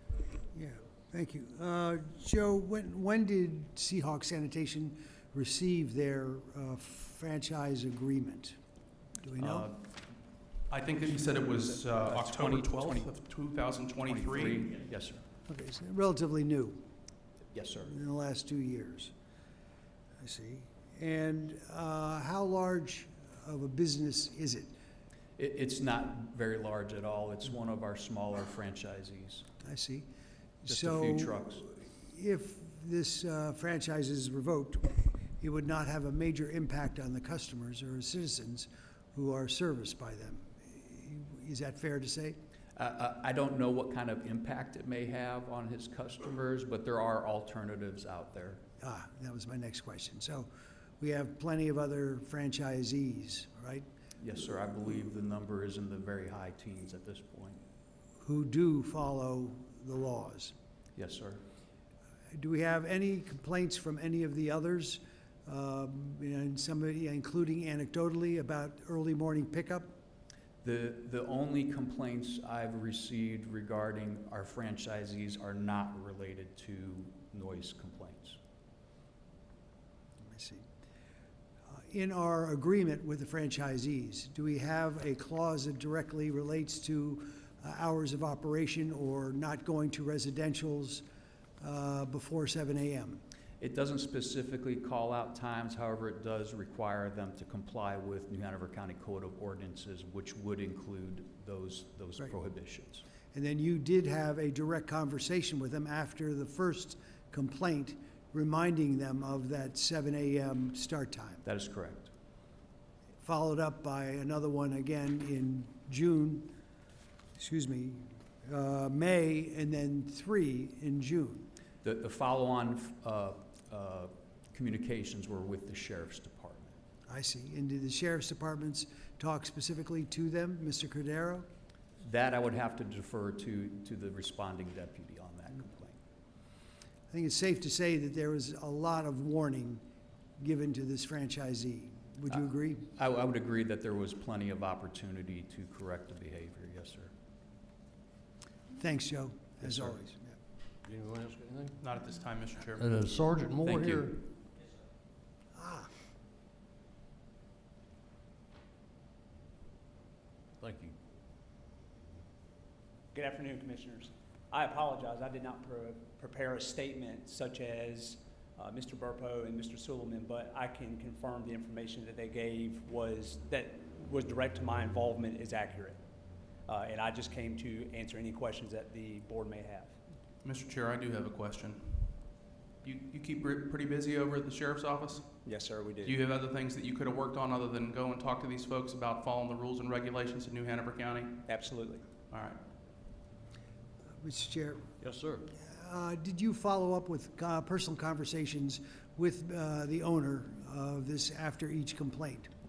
Yeah, thank you. Uh, Joe, when, when did Seahawk Sanitation receive their uh, franchise agreement? Do we Uh, know? I think that you said it was uh, Uh, October 20 12th of 2023. Yes, sir. Okay, so relatively new, Yes, sir. in the last two years. I see. And uh, how large of a business is it? It, it's not very large at all. It's one of our smaller franchisees. I see. Just a few So, trucks. if this uh, franchise is revoked, it would not have a major impact on the customers or citizens who are serviced by them. Is that fair to say? I, I, I don't know what kind of impact it may have on his customers, but there are alternatives out there. Ah, that was my next question. So we have plenty of other franchisees, right, Yes, sir. I believe the number is in the very high teens at this point. who do follow the laws. Yes, sir. Do we have any complaints from any of the others? Um, and somebody, including anecdotally, about early morning pickup? The, the only complaints I've received regarding our franchisees are not related to noise complaints. I see. Uh, In our agreement with the franchisees, do we have a clause that directly relates to uh, hours of operation or not going to residentials uh, before 7 a.m.? It doesn't specifically call out times, however, it does require them to comply with New Hanover County Code of Ordinances, which would include those, those Right. prohibitions. And then you did have a direct conversation with them after the first complaint, reminding them of that 7 a.m. start time, That is correct. followed up by another one again in June, excuse me, uh, May, and then three in June. The, the follow-on, uh, uh, communications were with the sheriff's department. I see. And did the sheriff's departments talk specifically to them, Mr. Cordero? That I would have to defer to, to the responding deputy on that complaint. I think it's safe to say that there was a lot of warning given to this franchisee. Would you Uh, agree? I, I would agree that there was plenty of opportunity to correct the behavior, yes, sir. Thanks, Joe, Yes, as sir. always. Yeah. Anyone else got anything? Not at this time, Mr. Chairman. And is Sergeant Moore Thank you. here? Ah, Thank you. Good afternoon, Commissioners. I apologize, I did not pre- prepare a statement such as uh, Mr. Burpo and Mr. Suleman, but I can confirm the information that they gave was, that was direct to my involvement is accurate. Uh, And I just came to answer any questions that the board may have. Mr. Chair, I do have a question. You, you keep re- pretty busy over at the sheriff's office? Yes, sir, we do. Do you have other things that you could have worked on other than go and talk to these folks about following the rules and regulations in New Hanover County? Absolutely. All right. Mr. Chair, Yes, sir. uh, did you follow up with uh, personal conversations with uh, the owner of this after each complaint?